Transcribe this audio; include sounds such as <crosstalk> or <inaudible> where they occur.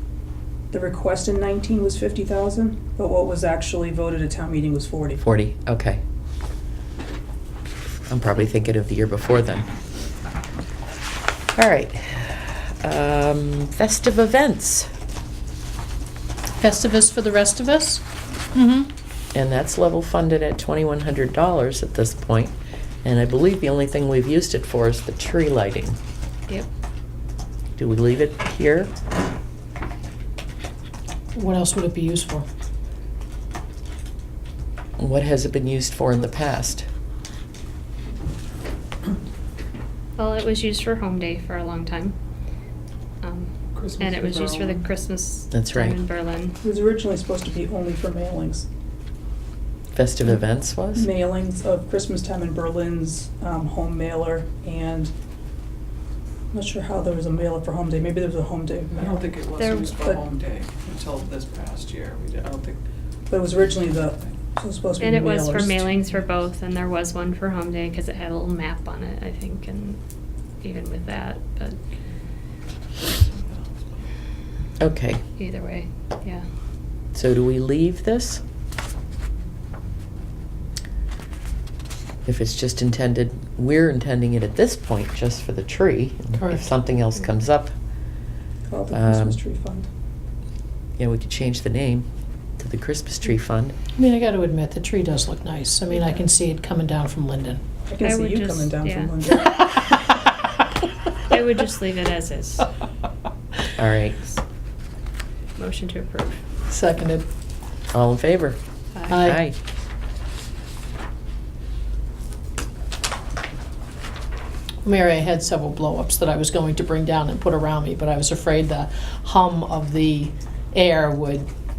The request in nineteen was fifty thousand, but what was actually voted at town meeting was forty. 40, okay. I'm probably thinking of the year before then. All right. Um, Festive events, Festivus for the rest of us? Mm-hmm. and that's level funded at $2,100 at this point. And I believe the only thing we've used it for is the tree lighting. Yep. Do we leave it here? What else would it be used for? What has it been used for in the past? Well, it was used for home day for a long time. Um, Christmas And it in was used for the Berlin. Christmas That's time right. in Berlin. It was originally supposed to be only for mailings. Festive events was? mailings of Christmas time in Berlin's um, home mailer, and I'm not sure how there was a mailer for home day. Maybe there was a home day. I mailer. don't think it was There- used for but- home day until this past year. We did, I don't think, But it was originally the it was supposed to be And it was for mailers. mailings for both, and there was one for home day, because it had a little map on it, I think, and even with that, but Okay, either way, yeah. so do we leave this? If it's just intended, we're intending it at this point just for the tree. If Correct. something else comes up, Called the Um, Christmas tree fund. yeah, we could change the name to the Christmas Tree Fund. I mean, I gotta admit, the tree does look nice. I mean, I can see it coming down from Linden. I can I see would you just- coming down yeah. from London. <laughs> I would just leave it as is. All right, Motion to approve. Seconded. all in favor? Aye. Mary, I had several blow-ups that I was going to bring down and put around me, but I was afraid the hum of the air would